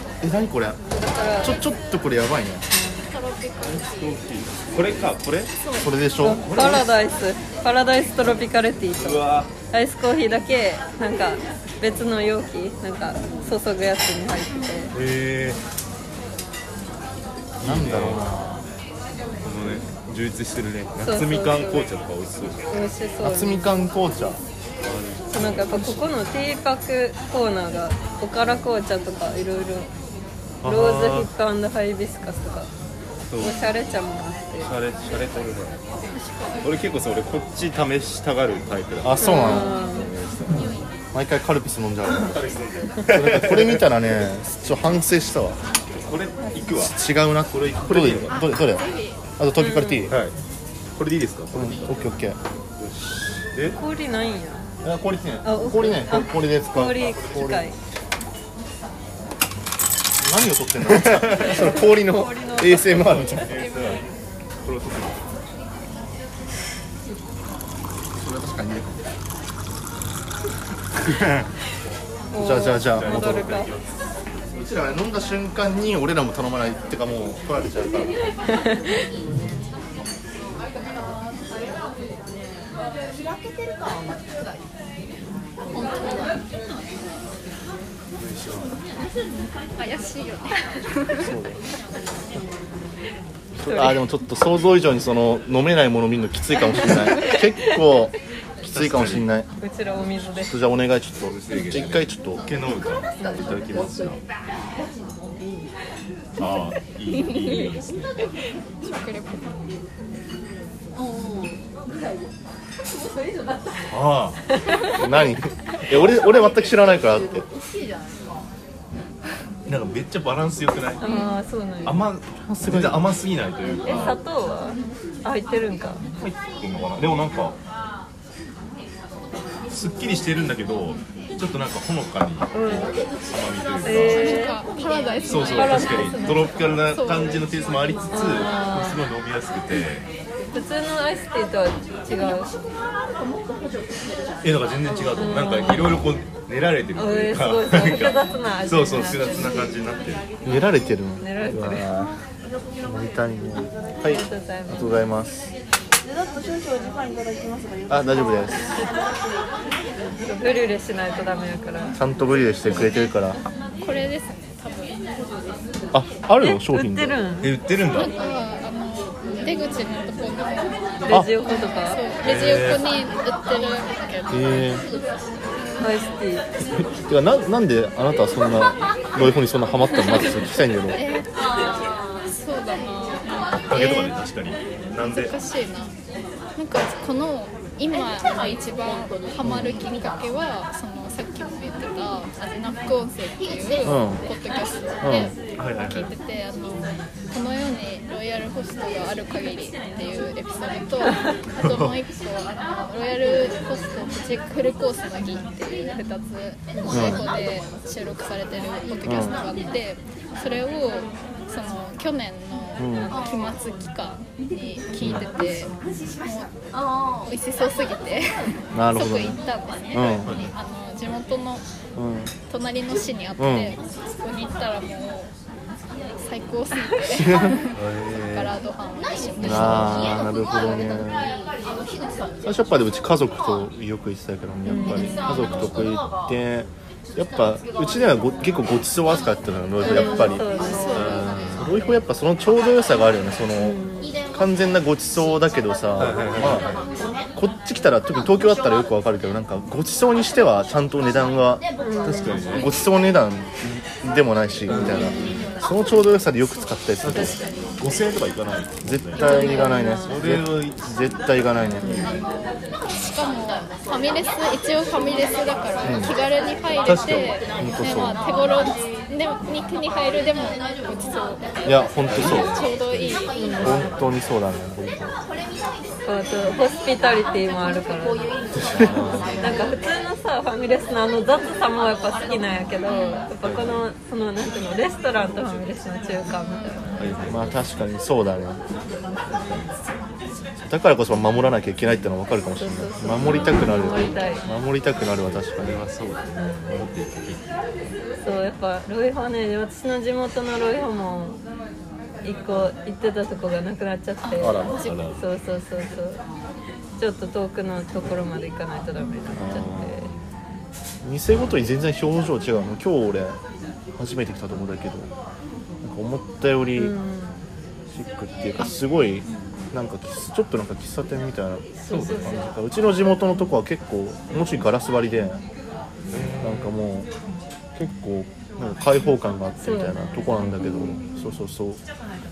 え何これちょちょっとこれやばいねこれかこれこれでしょパラダイスパラダイストロピカルティーうとわアイスコーヒーだけなんか別の容器なんか注ぐやつに入ってーへえなんだろうなこのね充実してるねそう夏みかん紅茶とか美味しそうじゃんて美味しそう夏みかん紅茶そうなんかやっぱここのティーパックコーナーがおから紅茶とかいろいろローズヒップハイビスカスとかそうおしゃれ茶もあってシャレシャレてるね俺結構それこっち試したがるタイプだあそうなのうん毎回カルピス飲んじゃうなんかこれ見たらねちょっと反省したわこれ行くわ違うなこれこれどでいれいのどれどれあとトロピカルティー、はいこれでいいですかうん、オッケーオッケー氷ないんやあ氷ねあお氷ねあ氷で使う氷機械何を取ってんの その氷の ASMR じゃんこれを取ってじゃあじゃあじゃあ戻るかうちらね飲んだ瞬間に俺らも頼まないってかもう取られちゃうから怪しいよねあーでもちょっと想像以上にその飲めないもの見るのきついかもしれない結構きついかもしれないちょうちらお水でっとじゃあお願いちょっとじゃあ一回ちょっとけ飲むかいただきますじゃああーいいいいですねああ何え俺俺全く知らないからってなんかめっちゃバランス良くないああそうなんや甘全然甘すぎないというえ砂か糖は入ってるんか入ってんのかなでもなんかすっきりしてるんだけどちょっとなんかほのかに甘みというなえか、んかパラダイスそうのそう色確かにトロピカルな感じのテイストもありつつすごい飲みやすくてー、普通のアイスティーとは違うえだから全然違うと思うなんかいろいろこう練られてるといえうかーすごい複雑な味そうそう複雑な感じになってる寝られてるの寝られてるうわー飲みたいねはいありがとうございますがとうございますでだっと少々お時間いただきますがよあ大丈夫ですブリュレしないとダメやからちゃんとブリュレしてくれてるからこれですね多分ああるよ商売品っでてるんえ売ってるんだなんかあの出口のとこにレジ横とかレジ横に売ってるけどえアイスティーー、てかななんであなたはそんなロイホにそんなハマったのまずそれ聞きたいんだけどえー、そうだなおかげとかで確かになんで難しいななんかこの今の一番ハマるきっかけはそのさっきも言ってた「味な副音声」っていううんポッドキャストではいはいはい聞いててあのこの世にロイヤルホストがある限りっていうエピソードとあともう一個あのロイヤルホストプチフルコースの儀っていう2つ英語で収録されてるポッドキャストがあってそれをその去年のあの期末期間に聞いてて、もう美味しそうすぎてなるほど即ね行った んですね、うんにあの地元のうん隣の市にあって、うんそこに行ったらもう最高すぎてだからドハンを一緒にああなるほどね最初やっぱりうち家族とよく行ってたけどねやっぱり家族とこ行ってやっぱうちではご結構ごちそう扱いだったのよロイホやっぱりそうですうんロイホやっぱそのちょうど良さがあるよねその完全なごちそうだけどさ、まあ、こっち来たら特に東京だったらよくわかるけどなんかごちそうにしてはちゃんと値段が確かにねごちそう値段でもないしみたいなそのちょうど良さでよく使ったりする5000円とかいかない絶対いかないねそれは絶対いかないねしかもファミレス一応ファミレスだから気軽に入れ確かにて、本当でそうまあ、手頃に手に入るでもごちそういや本当そうちょうどいい本当にそうだね本あとホスピタリティもあるからなんか普通のさファミレスのあの雑さもやっぱ好きなんやけどやっぱこのそのなんていうのレストランとファミレスの中間みたいな当まあ確かにそうだねだからこそ守らなきゃいけないってのは分かるかもしれそうそうそなうい守りたくなる守りたい守りたくなるは確かにそうだね思っていたそうやっぱロイホね私の地元のロイホも一個行ってたとこがなくなっちゃってあらそうそうそうそうちょっと遠くのところまで行かないとダメになっちゃって。店ごとに全然表情違うの今日俺初めて来たとこだけどなんか思ったよりシックっていうかすごいなんかちょっとなんか喫茶店みたいなそうそうそうなんかうちの地元のとこは結構もしガラス張りでなんかもう結構なんか開放感があってみたいなとこなんだけどそうそうそう意